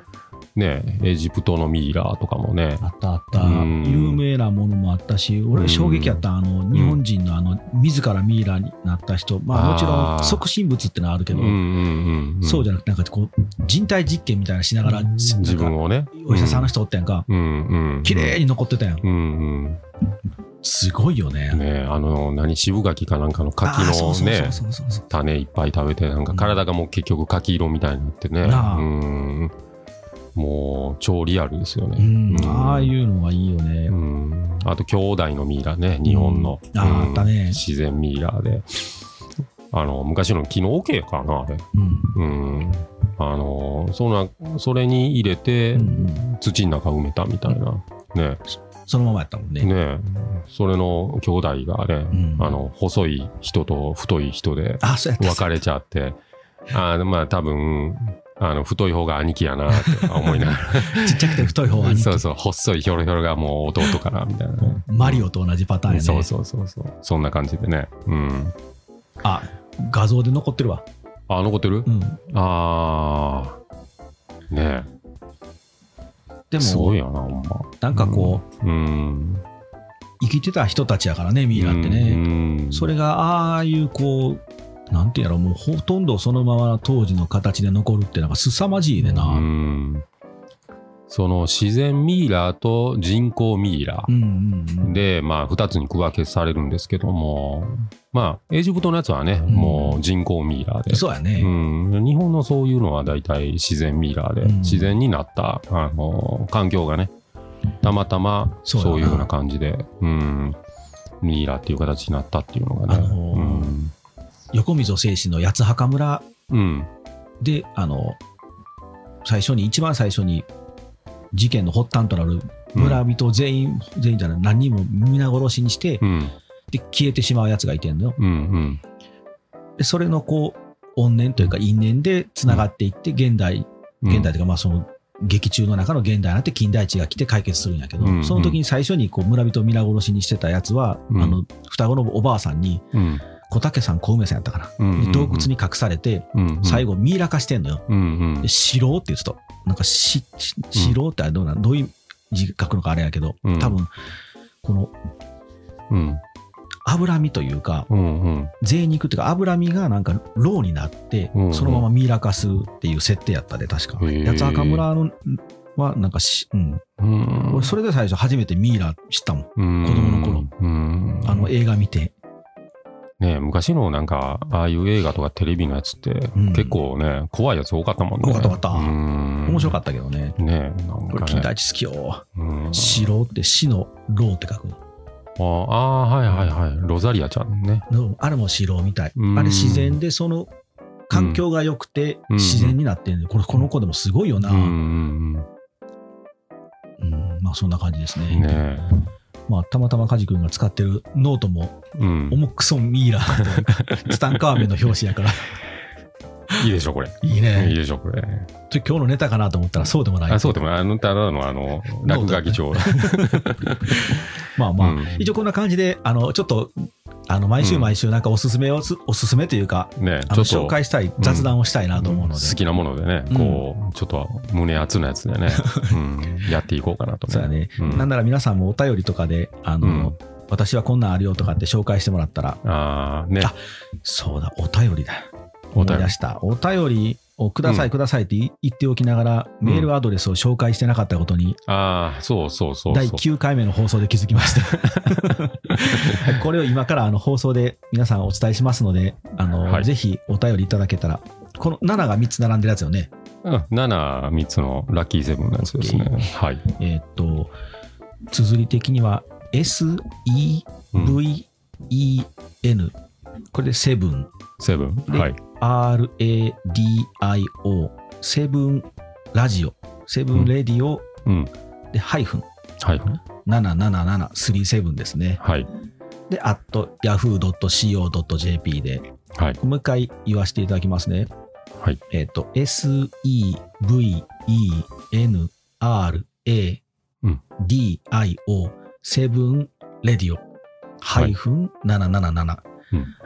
ねエジプトのミイラとかもね、あったあった、うん有名なものもあったし俺衝撃やったあの日本人のあの自らミイラになった人まあもちろあーん即身仏ってのはあるけど、うんうんうんうんそうじゃなくてなんかこう人体実験みたいなのしながら、なんか自分をね、お医者さんの人おったやんか、うんうん、綺麗に残ってたやん、うんすごいようん、ねあの何渋柿かなんかの柿あーそうのそうねそうそうそう種いっぱい食べてなんかうん体がもう結局柿色みたいになってね、うなあん、もう超リアルですよね、うんうんああいうのがいいよねう。ん、あと兄弟のミイラね日本の、うんあーうんあったね自然ミイラであの昔の木の桶かなあれ、うんうん、あのそんなそれに入れてうんうん土の中埋めたみたいな、ねそのままやったもんね。ねそれの兄弟がね、うんあの細い人と太い人であそうやった。別れちゃって、あーでまあ多分、あの、太い方が兄貴やなって思いな がちっちゃくて太い方はら、兄貴そうそう、細いひょろひょろがもう弟かな、みたいなね。マリオと同じパターンやね。そうそうそうそう。そんな感じでね。うん。あ画像で残ってるわ。あ、残ってる、うん、ああ。ねでえ。すごいもよな、ほんま。なんかこううん。生きてた人たちやからねミイラってね。ねそれがああいうこうなんていうんやろもうほとんどそのまま当時の形で残るってなんか凄まじいねな。ううんん。その自然ミイラと人工ミイラ。うんうん。で、まあ、2つに区分けされるんですけども、まあ、エジプトのやつはね、んもう人工ミイラで、そうやね。うん、日本のそういうのは大体自然ミイラで、うん自然になったあの環境がね、たまたまそうだなそういうような感じで、うん、ミイラっていう形になったっていうのがね、あのー横溝正史の八幡村うん、うん、であの最初に一番最初に事件の発端となる村人全員、全員じゃない何人も皆殺しにして、うん、で消えてしまうやつがいてんのようん、うん、でそれのこう怨念というか因縁でつながっていって現代うん現代というかまあその劇中の中の現代なんて金田一が来て解決するんやけど、うんうんその時に最初にこう村人を皆殺しにしてたやつは、うんあの双子のおばあさんにうん小竹さん小梅さんやったかな、うんうんうでん洞窟に隠されてうん最後ミイラ化してんのよ、うんうんで四郎って言うとなんかしし四郎ってあれどうなんどういう字書くのかあれやけど、うん多分このうん脂身というかうんうん贅肉っていうか脂身がなんかローになってうんうんそのままミイラ化するっていう設定やったで確かへー八つ墓村のはなんかし、うん、うん俺それで最初初めてミイラ知ったもんうん子供の頃うんあの映画見てね昔のなんかああいう映画とかテレビのやつってうん結構ね怖いやつ多かったもんね多かった多かった面面白かっったけどねたねえなん俺か金田ね一好きようん四郎って死のローって書くああーはいはいはいロザリアちゃんねのあれも四郎みたいうんあれ自然でその環境が良くてうん自然になってるんでこれこの子でもすごいよな、ううんうんんまあそんな感じですうねんねまあたまたま梶君が使ってるノートもえうん重くそミイラとツタンカーメンの表紙や からいいでしょこれいいいいねでしょこれちょ今日のネタかなと思ったらそうでもないあそうでもあのただのあのノー落ト書き帳ま あまあ、うん一応こんな感じであのちょっとあの毎週毎週なんかおすすめをすおすすめというかねあちょの紹っと介したい雑談をしたいなと思うので、好きなものでね、うんこう、ちょっと胸熱なやつ でね、うん、やっていこうかなと、そうやね、うんなんなら皆さんもお便りとかであの、うん私はこんなんあるよとかって紹介してもらったらああ、ね。あそうだお便りだお思便りい出したお便りをくださういんくださいって言言っておきながら、メールアドレスを紹介してなかったことにああ、そうそうそうそう。第9回目の放送で気づきました これを今からあの放送で皆さんお伝えしますのであの、はいぜひお便りいただけたらこの7が3つ並んでるやつよねうん、7、3つのラッキーセブンのやつですね。はい。えーっと綴り的には SEVEN、うん、これでセブンセブン。ではい。 RADIO セブンラジオセブンレディオうん。でハイフンはい。 77737ですねはい。でアット yahoo.co.jp ではい。もう一回言わせていただきますねはい。えっ、と SEVENRADIO うんセブンレディオハイフン777うん